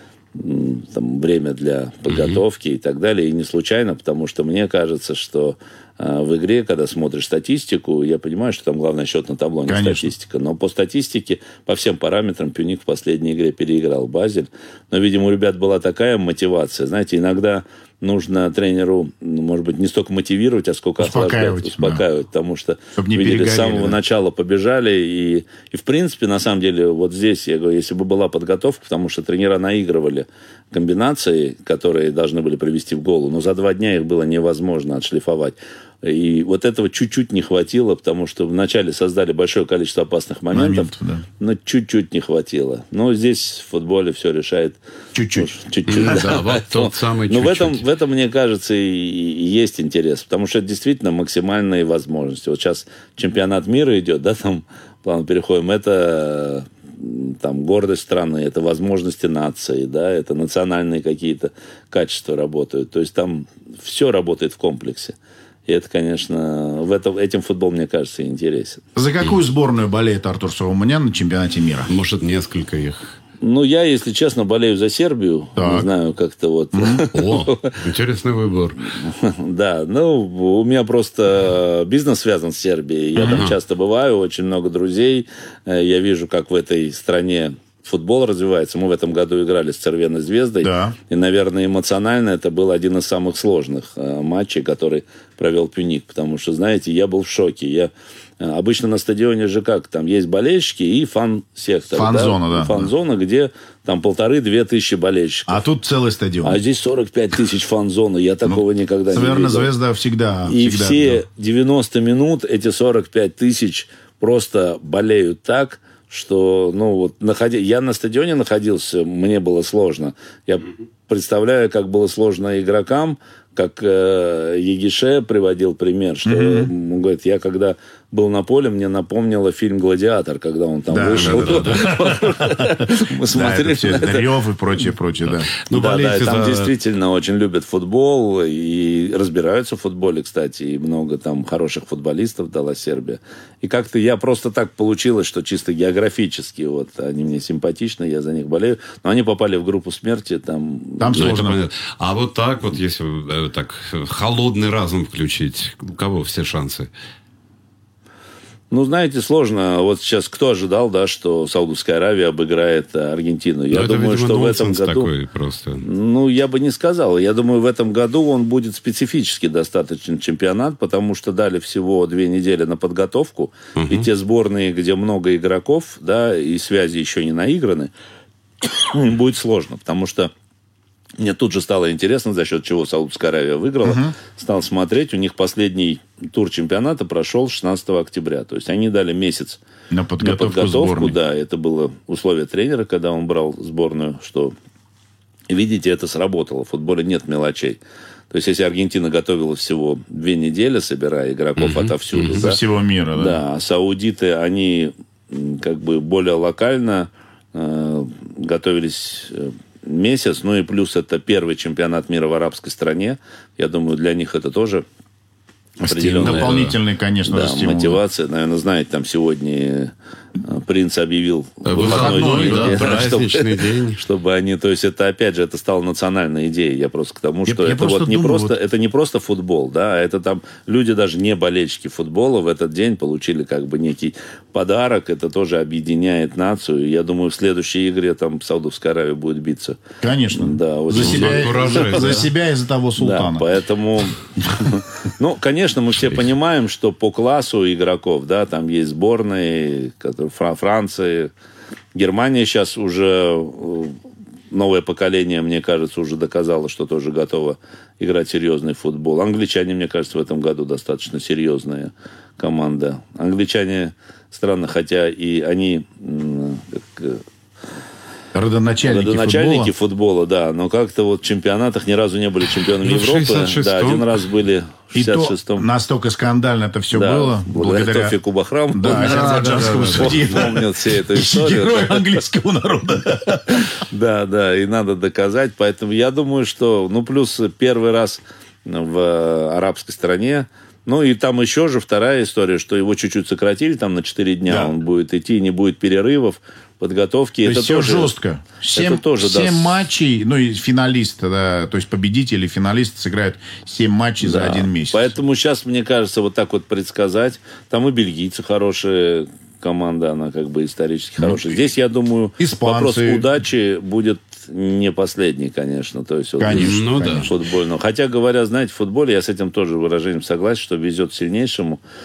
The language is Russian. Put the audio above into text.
там, время для подготовки и так далее. И не случайно, потому что мне кажется, что а, в игре, когда смотришь статистику, я понимаю, что там главное счет на табло, не Конечно. статистика. Но по статистике, по всем параметрам, Пюник в последней игре переиграл Базель. Но, видимо, у ребят была такая мотивация. Знаете, иногда нужно тренеру, ну, может быть, не столько мотивировать, а сколько Успокаивать, успокаивать. Потому что, Чтоб не видели, с самого да. начала побежали. И, и, в принципе, на самом деле, вот здесь, я говорю, если бы была подготовка, потому что тренера наигрывали комбинации, которые должны были привести в голову, но за два дня их было невозможно отшлифовать. И вот этого чуть-чуть не хватило, потому что вначале создали большое количество опасных моментов, Моментов, да. но чуть-чуть не хватило. Но здесь в футболе все решает Чуть-чуть. чуть-чуть. Да, вот тот самый Но в этом, чуть-чуть. в этом, мне кажется, и, есть интерес, потому что это действительно максимальные возможности. Вот сейчас чемпионат мира идет, да, там плавно переходим, это там гордость страны, это возможности нации, да, это национальные какие-то качества работают. То есть там все работает в комплексе. И это, конечно, в этом, этим футбол, мне кажется, интересен. За какую сборную болеет Артур Сауманян на чемпионате мира? Может, несколько их. Ну, я, если честно, болею за Сербию. Не Так. знаю, как-то вот... О, интересный выбор. Да, ну, у меня просто бизнес связан с Сербией. Я там часто бываю, очень много друзей. Э, Я вижу, как в этой стране футбол развивается. Мы в этом году играли с Цервеной Звездой. Да. И, наверное, эмоционально это был один из самых сложных э, матчей, который провел Пюник. Потому что, знаете, я был в шоке. Я э, Обычно на стадионе же как? Там есть болельщики и фан-сектор. Фан-зона, да. Фан-зона, где там полторы-две тысячи болельщиков. А тут целый стадион. А здесь 45 тысяч фан-зоны. Я такого никогда не видел. звезда всегда. И всегда, все 90 минут, эти 45 тысяч просто болеют так, что, ну, вот, находи... я на стадионе находился, мне было сложно. Я представляю, как было сложно игрокам, как э, Егише приводил пример, что он говорит, я когда был на поле, мне напомнило фильм «Гладиатор», когда он там Да, вышел. Мы смотрели на это рев и прочее, прочее, да. Ну, да, да, там действительно очень любят футбол и разбираются в футболе, кстати, и много там хороших футболистов дала Сербия. И как-то я просто так получилось, что чисто географически вот они мне симпатичны, я за них болею, но они попали в группу смерти, там... Там Ну, сложно. А вот так вот, если э, так холодный разум включить, у кого все шансы? Ну, знаете, сложно. Вот сейчас кто ожидал, да, что Саудовская Аравия обыграет э, Аргентину? Я Ну, это, думаю, видимо, что в этом году... такой просто. Ну, я бы не сказал. Я думаю, в этом году он будет специфический достаточно чемпионат, потому что дали всего две недели на подготовку. И те сборные, где много игроков, да, и связи еще не наиграны, будет сложно, потому что мне тут же стало интересно, за счет чего Саудовская Аравия выиграла. Стал смотреть, у них последний тур чемпионата прошел 16 октября. То есть они дали месяц На на подготовку, подготовку, сборной. да, это было условие тренера, когда он брал сборную, что, видите, это сработало. В футболе нет мелочей. То есть, если Аргентина готовила всего две недели, собирая игроков отовсюду, Со да, всего мира, да. да, а саудиты, они как бы более локально э, готовились э, месяц, ну и плюс это первый чемпионат мира в арабской стране. Я думаю, для них это тоже определенная Дополнительный, конечно, да, стимул. мотивация. Наверное, знаете, там сегодня э, принц объявил Выходной, да, день, праздничный чтобы, день. чтобы они, то есть это опять же это стало национальной идеей. Я просто к тому, Я- что я это просто вот не думаю, просто вот- это не просто футбол, да, а это там люди даже не болельщики футбола в этот день получили как бы некий подарок. Это тоже объединяет нацию. Я думаю, в следующей игре там Саудовская Аравия будет биться. Конечно. Да, за себя, за да. себя и за того султана. Да, поэтому, ну, конечно, мы все понимаем, что по классу игроков, да, там есть сборные, которые Фра- Франции, Германия сейчас уже э, новое поколение, мне кажется, уже доказало, что тоже готово играть серьезный футбол. Англичане, мне кажется, в этом году достаточно серьезная команда. Англичане странно, хотя и они как, э, Родоначальники, Родоначальники футбола. футбола, да, но как-то вот в чемпионатах ни разу не были чемпионами Ну, Европы. 66-м. Да, один раз были в И то 66-м. настолько скандально это все да, было. благодаря Тофику Бахраму. Да, азербайджанскому судье. Помнил все эту Герой историю. английского народа. Да, да, и надо доказать. Поэтому я думаю, что, ну, плюс первый раз в арабской стране Ну и там еще же вторая история, что его чуть-чуть сократили там на 4 дня. Да. Он будет идти, не будет перерывов, подготовки. То это все тоже, жестко. Семь, это тоже семь даст- матчей, ну и финалист, да, то есть победители, финалисты сыграют семь матчей за Да. один месяц. Поэтому сейчас, мне кажется, вот так вот предсказать. Там и бельгийцы хорошие команда, она как бы исторически хорошая. Здесь, я думаю, Ну, испанцы. вопрос удачи будет не последний, конечно. То есть, вот Конечно, Ну да. конечно. футбольного. Хотя, говоря, знаете, в футболе, я с этим тоже выражением согласен, что везет сильнейшему.